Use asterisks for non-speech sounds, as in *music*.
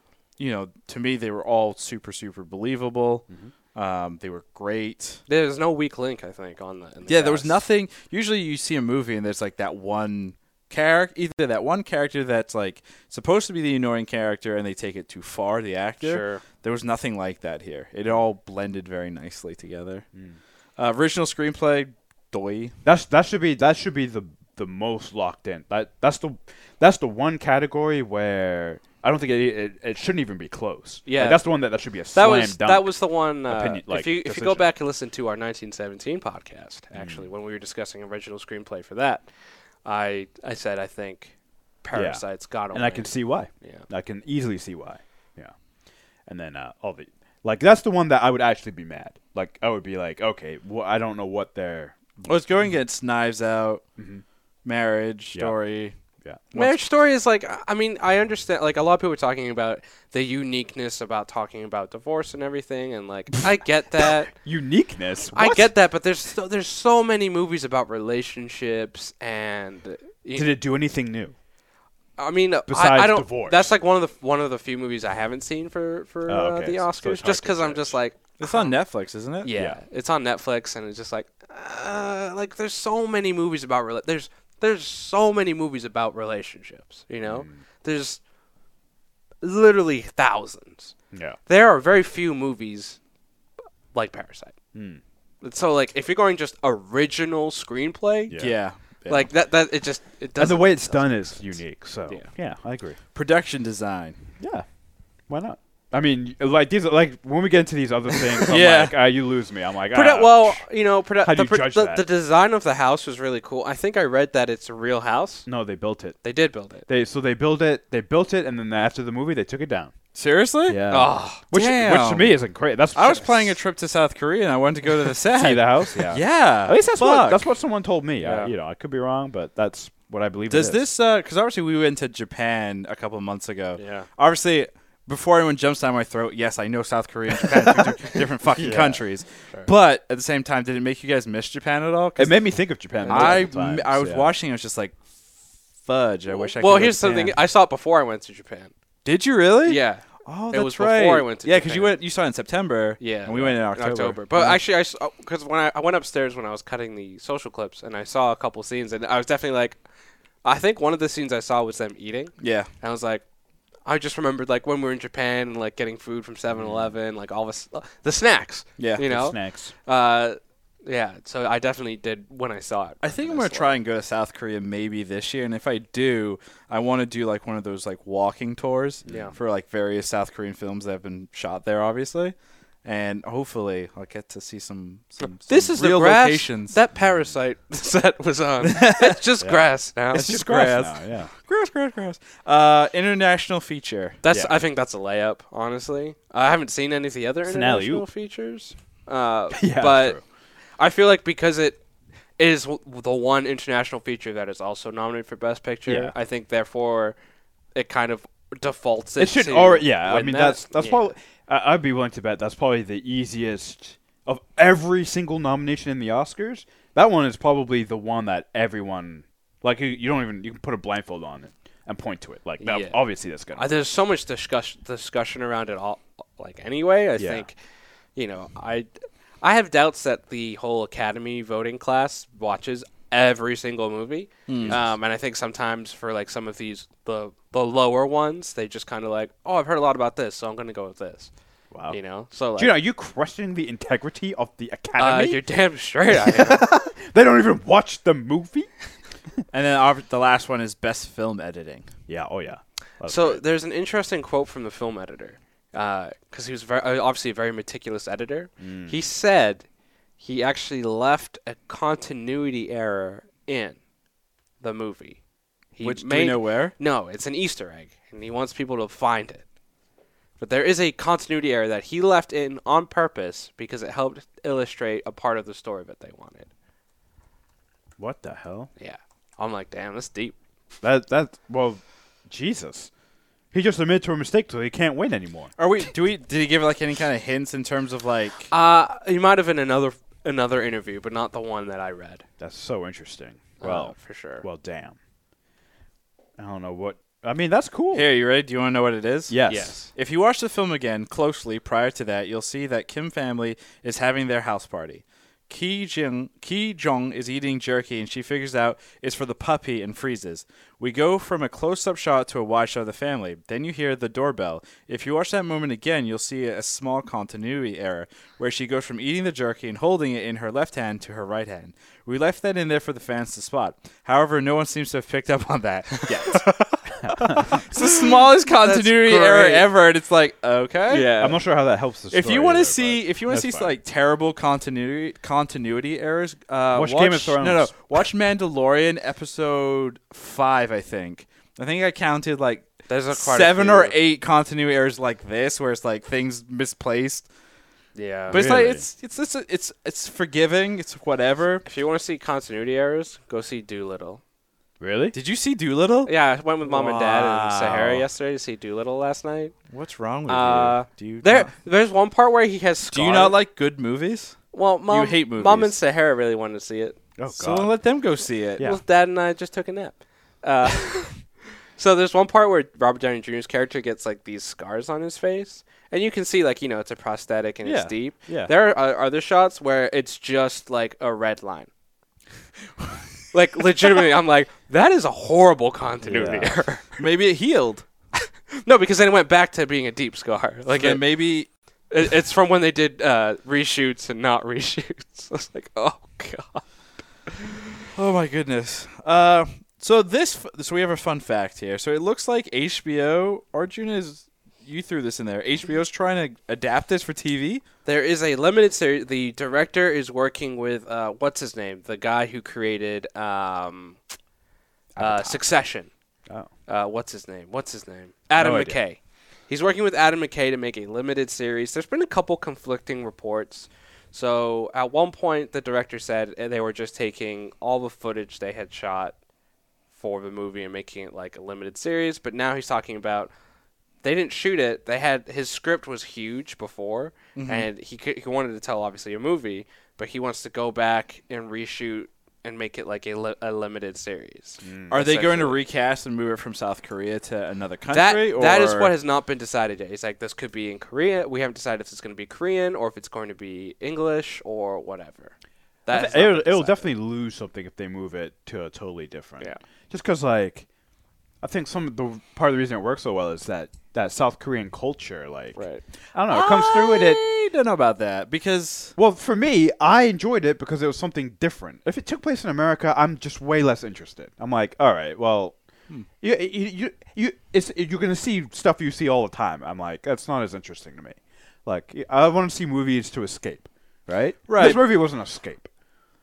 You know, to me, they were all super, super believable. Um, they were great. There's no weak link I think on the. In the Yeah, there was cast. nothing. Usually, you see a movie and there's like that one character, either that one character that's like supposed to be the annoying character, and they take it too far. The actor. Sure. There was nothing like that here. It all blended very nicely together. Hmm. Uh, original screenplay, doy. That's that should be that should be the the most locked in. That that's the that's the one category where I don't think it it, it shouldn't even be close. Like, Yeah. that's the one that, that should be a That slam was dunk. that was the one. Uh, Opinion- like, if you if you go decision. Mm. back and listen to our 1917 podcast, actually, when we were discussing original screenplay for that, I I said I think Parasite's got to and I can see why. Yeah. I can easily see why. Yeah. And then uh, all the like that's the one that I would actually be mad. Like I would be like, okay, well, I don't know what they're Well, it's going against Knives Out, Mm-hmm. Marriage Yeah. Story. yeah. Marriage Story is like I- I mean I understand like a lot of people are talking about the uniqueness about talking about divorce and everything and like *laughs* I get that. uniqueness. I What? get that, but there's so, there's so many movies about relationships and you Did it do anything new? I mean, I- Besides I, don't. divorce. That's like one of the one of the few movies I haven't seen for for Oh, uh, okay. the So it's Oscars, hard just to because I'm judge. just like, It's on Netflix, isn't it? yeah, it's on Netflix, and it's just like, uh, like there's so many movies about rela- there's there's so many movies about relationships, you know, Mm. there's literally thousands. Yeah. There are very few movies like Parasite. Mm. So like, if you're going just original screenplay, Yeah. Yeah. like that that it just it And doesn't. the way it's done is unique. So Yeah. I agree. production design. Yeah, why not? I mean, y- like these, are- like when we get into these other things, *laughs* I'm Yeah. like, ah, you lose me. I'm like, Produ- ah, well, you know, produ- How do the, you pro- judge the, that? the design of the house was really cool. I think I read that it's a real house. no, they built it. They did build it. They so they built it. They built it, and then after the movie, they took it down. Seriously? Oh, which which to damn. me isn't great. That's I was playing a trip to South Korea and I wanted to go to the set. *laughs* see the house. Yeah, Yeah. At least that's Fuck. what that's what someone told me. I- Yeah. you know, I could be wrong, but that's what I believe. it Does this is. because obviously we went to Japan a couple months ago. Yeah. Obviously, before anyone jumps down my throat, yes, I know South *laughs* Korea and Japan are two di- different fucking countries. But at the same time, did it make you guys miss Japan at all? 'Cause It made me think of Japan. I multiple times, I was yeah. watching. I was just like, fudge. I wish I. well, could go here's to something Japan. I saw it before I went to Japan. Did you really? Yeah. Oh, It that's was before right. I went to yeah, because you Japan. went. You saw it in September. Yeah. And we went in October. But Mm-hmm. actually, I because when I, I went upstairs when I was cutting the social clips and I saw a couple scenes and I was definitely like, I think one of the scenes I saw was them eating. Yeah. And I was like, I just remembered like when we were in Japan and like getting food from 7-Eleven, like all this the snacks. Mm-hmm. Yeah, You the know. snacks. Uh, yeah. So I definitely did when I saw it. I think I'm That's gonna try and go to South Korea maybe this year, and if I do, I want to do like one of those like walking tours Yeah. for like various South Korean films that have been shot there, obviously, and hopefully I'll get to see some. some This some is real the grass locations. that parasite *laughs* set *laughs* was on. it's just grass now. it's, just grass. Grass now, yeah. grass, grass, grass. Uh, international feature. That's. Yeah. I think that's a layup. Honestly, I haven't seen any of the other It's an alley-oop. international features. Uh, *laughs* Yeah, but true. I feel like because it is w- the one international feature that is also nominated for Best Picture, Yeah. I think therefore it kind of defaults it. It should to already. Yeah, I win mean that. that's that's Yeah. probably. I, I'd be willing to bet that's probably the easiest of every single nomination in the Oscars. That one is probably the one that everyone like. You, you don't even you can put a blindfold on it and point to it. Like that, Yeah. obviously that's gonna. Uh, there's so much discuss- discussion around it all. Like anyway, I Yeah. think, you know, I, I have doubts that the whole Academy voting class watches every single movie. Hmm. Um, and I think sometimes for like some of these the the lower ones, they just kind of like, oh, I've heard a lot about this, so I'm gonna go with this. Wow. You know, so like, Oh. Dude, are you questioning the integrity of the uh, Academy? you're damn straight. I am. they don't even watch the *laughs* movie. And then ob- the last one is best film editing. Yeah. Oh yeah. That's So right. there's an interesting quote from the film editor, because he was very, uh, obviously a very meticulous editor. Mm. He said he actually left a continuity error in the movie. He Which do we know where? No, it's an Easter egg, and he wants people to find it. But there is a continuity error that he left in on purpose because it helped illustrate a part of the story that they wanted. what the hell? Yeah, I'm like, damn, that's deep. That that well, Jesus. He just admitted to a mistake, so he can't win anymore. Are we? Do we? Did he give like any kind of hints in terms of like? Uh, he might have in another another interview, but not the one that I read. That's so interesting. Uh, Well, for sure. Well, damn. I don't know what. I mean, that's cool. Here, you ready? Do you want to know what it is? Yes. Yes. If you watch the film again closely prior to that, you'll see that Kim family is having their house party. Ki Jung Ki Jong is eating jerky and she figures out it's for the puppy and freezes. We go from a close up shot to a wide shot of the family. Then you hear the doorbell. If you watch that moment again, you'll see a small continuity error where she goes from eating the jerky and holding it in her left hand to her right hand. We left that in there for the fans to spot. However, no one seems to have picked up on that yet. it's the smallest continuity error great. ever, and it's like, okay. Yeah. I'm not sure how that helps the story. If you want either, to but see, if you want that's to see fine. like terrible continuity continuity errors, uh, Watch Game of No, no, Thrones. watch Mandalorian episode five. I think. I think I counted like There's a quite a seven or few. eight continuity errors like this, where it's like things misplaced. Yeah. But it's Really? like it's it's it's it's it's forgiving. It's whatever. if you want to see continuity errors, go see Doolittle. really, Did you see Doolittle? Yeah, I went with mom and dad in Wow. Sahara yesterday to see Doolittle last night. What's wrong with Uh, you? Do you there, not, there's one part where he has. do Scar. you not like good movies? Well, mom, hate Mom and movies. Sahara really wanted to see it. oh god, So then let them go see it. Yeah. Well, dad and I just took a nap. Uh, *laughs* so there's one part where Robert Downey Jr.'s character gets like these scars on his face, and you can see like you know it's a prosthetic and Yeah, it's deep. yeah. There are are other shots where it's just like a red line. *laughs* like legitimately, I'm like that is a horrible continuity Yeah. error. *laughs* Maybe it healed. *laughs* no, because then it went back to being a deep scar. Like Then it, maybe it- it's from when they did uh, reshoots and not reshoots. *laughs* I was like, oh god. Oh my goodness. Uh, so this, f- so we have a fun fact here. So it looks like HBO. Arjuna is you threw this in there. HBO's trying to adapt this for TV. Mm-hmm. There is a limited series. The director is working with uh, what's his name, the guy who created um, uh, Succession. Oh. Uh, what's his name? What's his name? Adam No McKay. idea. He's working with Adam McKay to make a limited series. There's been a couple conflicting reports. So eh, at one point, the director said uh, they were just taking all the footage they had shot for the movie and making it like a limited series. But now he's talking about they didn't shoot it. They had his script was huge before, and he could, he wanted to tell obviously a movie, but he wants to go back and reshoot and make it like a, li- a limited series. Are they going to essentially. recast and move it from South Korea to another country? That or that is what has not been decided yet. It's like this could be in Korea. We haven't decided if it's going to be Korean or if it's going to be English or whatever. That has not it'll, been it'll decided. definitely lose something if they move it to a totally different. Yeah. Just because, like, I think some of the part of the reason it works so well is that that South Korean culture, like, Right. I don't know, it comes through with it. I don't know about that because Well, for me, I enjoyed it because it was something different. If it took place in America, I'm just way less interested. I'm like, all right, well, you, you, you, you, it's, you're gonna see stuff you see all the time. I'm like, that's not as interesting to me. Like, I want to see movies to escape, right? Right. This movie was an escape.